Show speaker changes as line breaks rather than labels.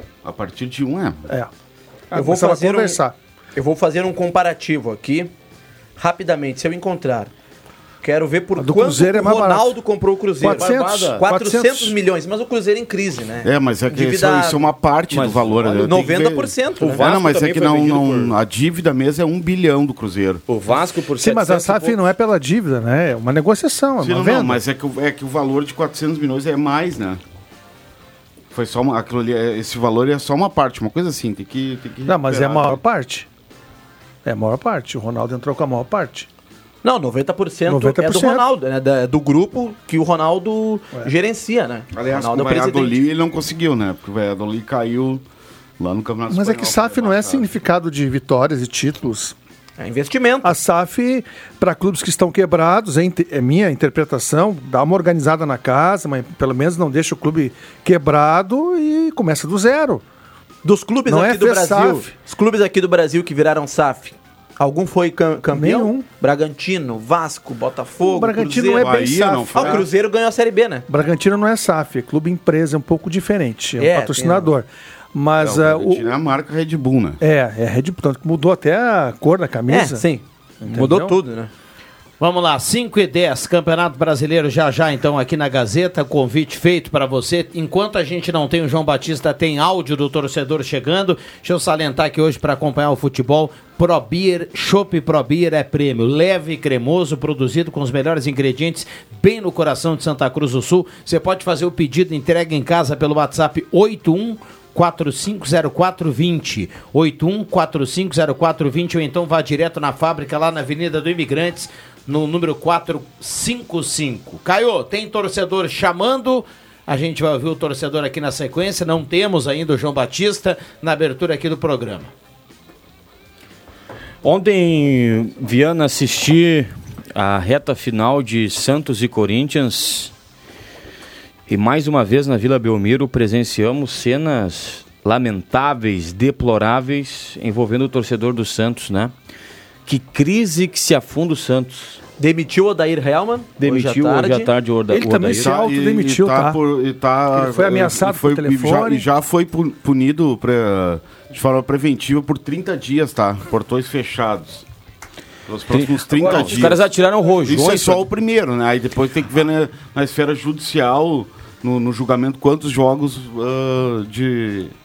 A partir de um, é.
É.
Eu vou
Começava a
fazer um-
conversar.
Eu vou fazer um comparativo aqui, rapidamente, se eu encontrar. Quero ver por
A do
quanto
Cruzeiro é
o
mais barato.
Ronaldo comprou o Cruzeiro.
400,
Barbada.
400.
400 milhões, mas o Cruzeiro em crise, né?
É, mas é que isso,
Dívida
isso é uma parte
Mas,
do valor.
olha,
né? Tem que ver-
90%,
O
né?
Vasco não, mas é
também
que
foi
não,
vendido
não- a dívida mesmo é um bilhão do Cruzeiro.
O Vasco por
Sim, mas a
700 e
SAF
pouco.
não é pela dívida, né? É uma negociação, é
Sim,
uma
não,
venda.
não, mas é que, o- é que o valor de 400 milhões é mais, né? Foi só uma, aquilo ali, é- esse valor é só uma parte, uma coisa assim, tem que. Tem que
Não, mas é a
recuperar,
maior
né?
parte. É a maior parte. O Ronaldo entrou com a maior parte.
Não, 90%, é do
90%.
Ronaldo, né? Da- do grupo que o Ronaldo
É.
gerencia, né?
Aliás,
Ronaldo
com o Valladolid ele não conseguiu, né? Porque o Valladolid caiu lá no Campeonato
Mas é que
Espanhol,
SAF não é
rebaixado.
significado de vitórias e títulos.
É investimento.
A SAF, para clubes que estão quebrados, é, inte- é minha interpretação, dá uma organizada na casa, mas pelo menos não deixa o clube quebrado e começa do zero.
Dos clubes
Não
aqui
é
do
FESAF.
Brasil. Os clubes aqui do Brasil que viraram SAF. Algum foi cam- campeão?
Nenhum.
Bragantino, Vasco, Botafogo.
o Bragantino
Cruzeiro.
não é bem
Bahia não
SAF.
foi.
Ah, o Cruzeiro ganhou a Série B, né?
Bragantino não é SAF, é clube empresa, é um pouco diferente, é um
É,
patrocinador. Mas
Não,
ah,
o Valladolid é a marca Red Bull, né?
o, é, é Red Bull, tanto que mudou até a cor da camisa.
É, sim. Mudou tudo, né?
Vamos lá, 5 e 10, Campeonato Brasileiro já já, então, aqui na Gazeta, convite feito para você. Enquanto a gente não tem o João Batista, tem áudio do torcedor chegando. Deixa eu salientar que hoje, para acompanhar o futebol, Pro Beer, Chopp Pro Beer é prêmio. Leve e cremoso, produzido com os melhores ingredientes, bem no coração de Santa Cruz do Sul. Você pode fazer o pedido, entrega em casa pelo WhatsApp 81... 450420 81450420 ou então vá direto na fábrica lá na Avenida do Imigrantes, no número 455. Caio, tem torcedor chamando. A gente vai ouvir o torcedor aqui na sequência. Não temos ainda o João Batista na abertura aqui do programa.
Ontem, Viana, assisti a reta final de Santos e Corinthians. E mais uma vez na Vila Belmiro presenciamos cenas lamentáveis, deploráveis, envolvendo o torcedor do Santos, né? Que crise que se afunda o Santos.
Demitiu o Odair Helman.
Demitiu hoje à tarde o Orda-
Ele
o
também
Odair.
se autodemitiu, tá?
por- e tá-
Ele foi ameaçado
e foi-
por
e já-
telefone.
E já, foi pu- punido pra- de forma preventiva por 30 dias, tá? Portões fechados. Nos próximos 30
Agora,
dias.
Os caras atiraram rojões.
Isso é só o primeiro, né? Aí depois tem que ver na, na esfera judicial, no, no julgamento, quantos jogos ah, de.